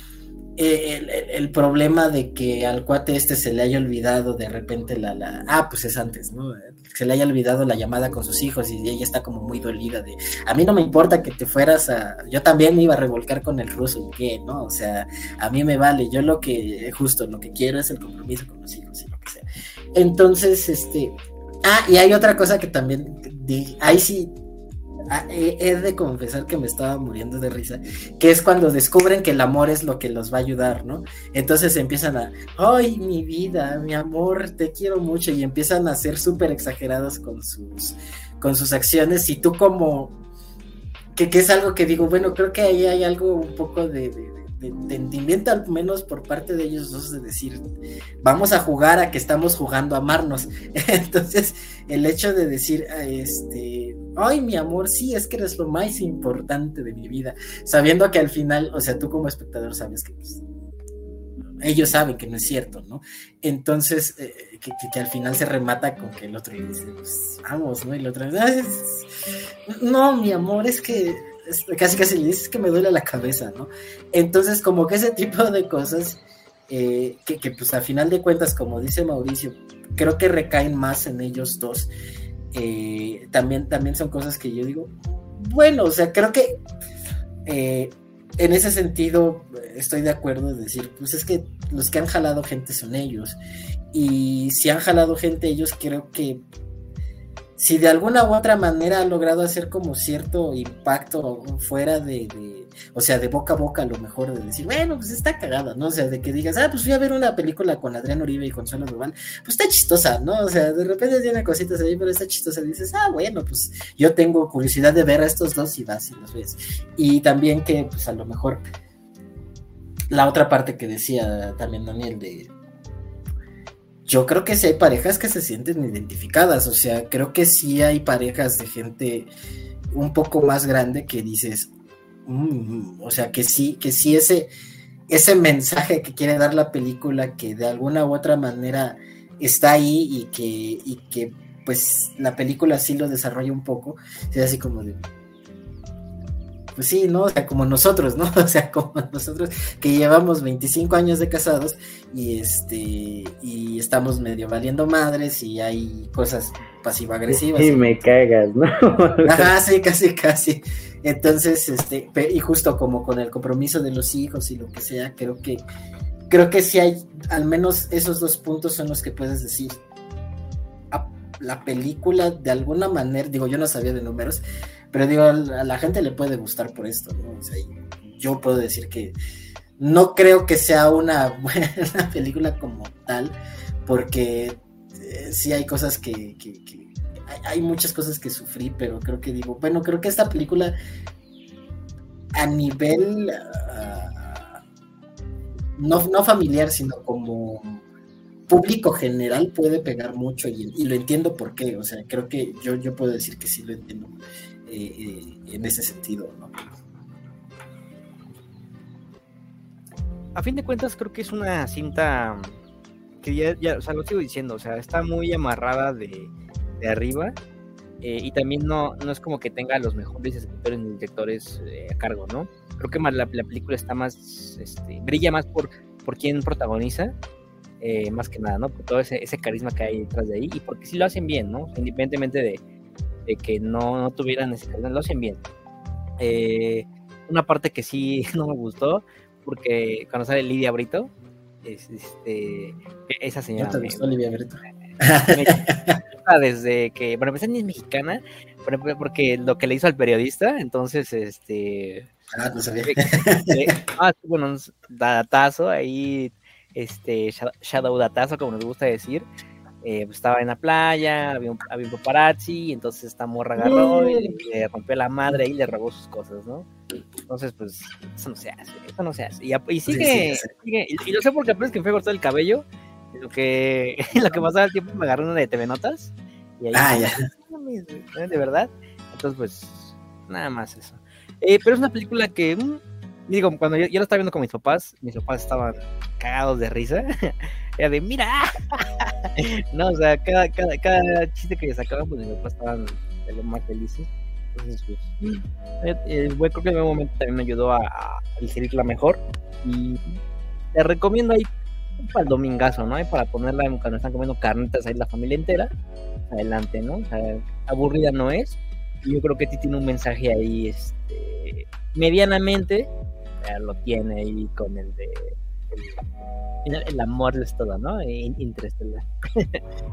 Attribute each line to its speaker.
Speaker 1: eh, el, problema de que al cuate este se le haya olvidado de repente la, la, ah, pues es antes, ¿no? Se le haya olvidado la llamada con sus hijos y ella está como muy dolida de, a mí no me importa que te fueras a, yo también me iba a revolcar con el ruso, ¿qué? ¿No? O sea, a mí me vale, yo lo que, justo, lo que quiero es el compromiso con los hijos y lo que sea. Entonces, este, ah, y hay otra cosa que también, ahí sí Ah, he, de confesar que me estaba muriendo de risa, que es cuando descubren que el amor es lo que los va a ayudar, ¿no? Entonces empiezan a, ay, mi vida, mi amor, te quiero mucho, y empiezan a ser súper exagerados con sus, con sus acciones, y tú como, que, es algo que digo, bueno, creo que ahí hay algo un poco de, de, entendimiento al menos por parte de ellos dos de decir, vamos a jugar a que estamos jugando a amarnos. Entonces, el hecho de decir, este, ay, mi amor, sí, es que eres lo más importante de mi vida, sabiendo que al final, o sea, tú como espectador sabes que pues, ellos saben que no es cierto, ¿no? Entonces, eh, que, al final se remata con que el otro dice, pues, vamos, ¿no? Y el otro, no, mi amor, es que casi casi le dices que me duele la cabeza, ¿no? Entonces, como que ese tipo de cosas, eh, que, que, pues a final de cuentas, como dice Mauricio, creo que recaen más en ellos dos. Eh, también, también son cosas que yo digo, bueno, o sea, creo que eh, en ese sentido estoy de acuerdo en decir, pues es que los que han jalado gente son ellos. Y si han jalado gente ellos, creo que si de alguna u otra manera ha logrado hacer como cierto impacto fuera de, o sea, de boca a boca a lo mejor, de decir, bueno, pues está cagada, ¿no? O sea, de que digas, ah, pues fui a ver una película con Adrián Uribe y Consuelo Duval, pues está chistosa, ¿no? O sea, de repente tiene cositas ahí, pero está chistosa, dices, ah, bueno, pues yo tengo curiosidad de ver a estos dos y vas y los ves. Y también que, pues a lo mejor, la otra parte que decía también Daniel de yo creo que sí hay parejas que se sienten identificadas, o sea, creo que sí hay parejas de gente un poco más grande que dices, mm", o sea, que sí, que sí ese, ese mensaje que quiere dar la película, que de alguna u otra manera está ahí y que, y que pues la película sí lo desarrolla un poco, es así como de, pues sí, ¿no? O sea, como nosotros, ¿no? O sea, como nosotros que llevamos 25 años de casados y este y estamos medio valiendo madres y hay cosas pasivo-agresivas.
Speaker 2: Y me cagas, ¿no?
Speaker 1: Ajá, sí, casi, casi. Entonces, este, y justo como con el compromiso de los hijos y lo que sea, creo que creo que sí hay al menos esos dos puntos son los que puedes decir. La película de alguna manera, digo, yo no sabía de números, pero digo, a la gente le puede gustar por esto, ¿no? Yo puedo decir que no creo que sea una buena película como tal, porque eh, sí hay cosas que, hay, muchas cosas que sufrí, pero creo que digo, bueno, creo que esta película a nivel ah, no, no familiar, sino como público general puede pegar mucho y, lo entiendo por qué, o sea, creo que yo, yo puedo decir que sí lo entiendo. Eh, eh, en ese sentido,
Speaker 3: A fin de cuentas, creo que es una cinta que ya, ya o sea, lo sigo diciendo, o sea, está muy amarrada de, arriba eh, y también no, no es como que tenga los mejores escritores ni directores a cargo, ¿no? Creo que la, la película está más, este, brilla más por, por quién protagoniza eh, más que nada, ¿no? Por todo ese, ese carisma que hay detrás de ahí y porque sí lo hacen bien, ¿no? Independientemente de, de que no, no, tuvieran ese carisma, lo hacen bien. Eh, una parte que sí no me gustó, porque cuando sale Lidia Brito, es, este, esa señora.
Speaker 1: ¿No te gustó
Speaker 3: me,
Speaker 1: Lidia Brito?
Speaker 3: Desde que, bueno, pues ni es mexicana, porque lo que le hizo al periodista, entonces, este...
Speaker 1: Ah, no sabía.
Speaker 3: ah, bueno, datazo, ahí, este, shadow datazo, como nos gusta decir, eh, pues estaba en la playa, había un, había un paparazzi, entonces esta morra agarró y le rompió la madre y le robó sus cosas, ¿no? Entonces, pues, eso no se hace, eso no se hace. Y, y sigue, sí, sí, sigue y, y, lo sé porque apenas que me fue cortado el cabello, lo que, lo que pasaba el tiempo me agarré una de TV Notas, y ahí,
Speaker 1: ah, ya.
Speaker 3: de verdad, entonces, pues, nada más eso. Eh, pero es una película que, mmm, digo, cuando yo, yo, lo estaba viendo con mis papás, mis papás estaban cagados de risa. Era de, mira, no, o sea, cada, cada, cada chiste que sacaban, pues mis papás estaban de lo más felices. Entonces, pues, eh, eh, bueno, creo que en algún momento también me ayudó a, a mejor. Y te recomiendo ahí para el domingazo, ¿no? Y para ponerla cuando están comiendo carnitas ahí la familia entera. Adelante, ¿no? O sea, aburrida no es. Y yo creo que ti tiene un mensaje ahí, este, medianamente, lo tiene ahí con el de el, el amor es todo, ¿no? Interestelar.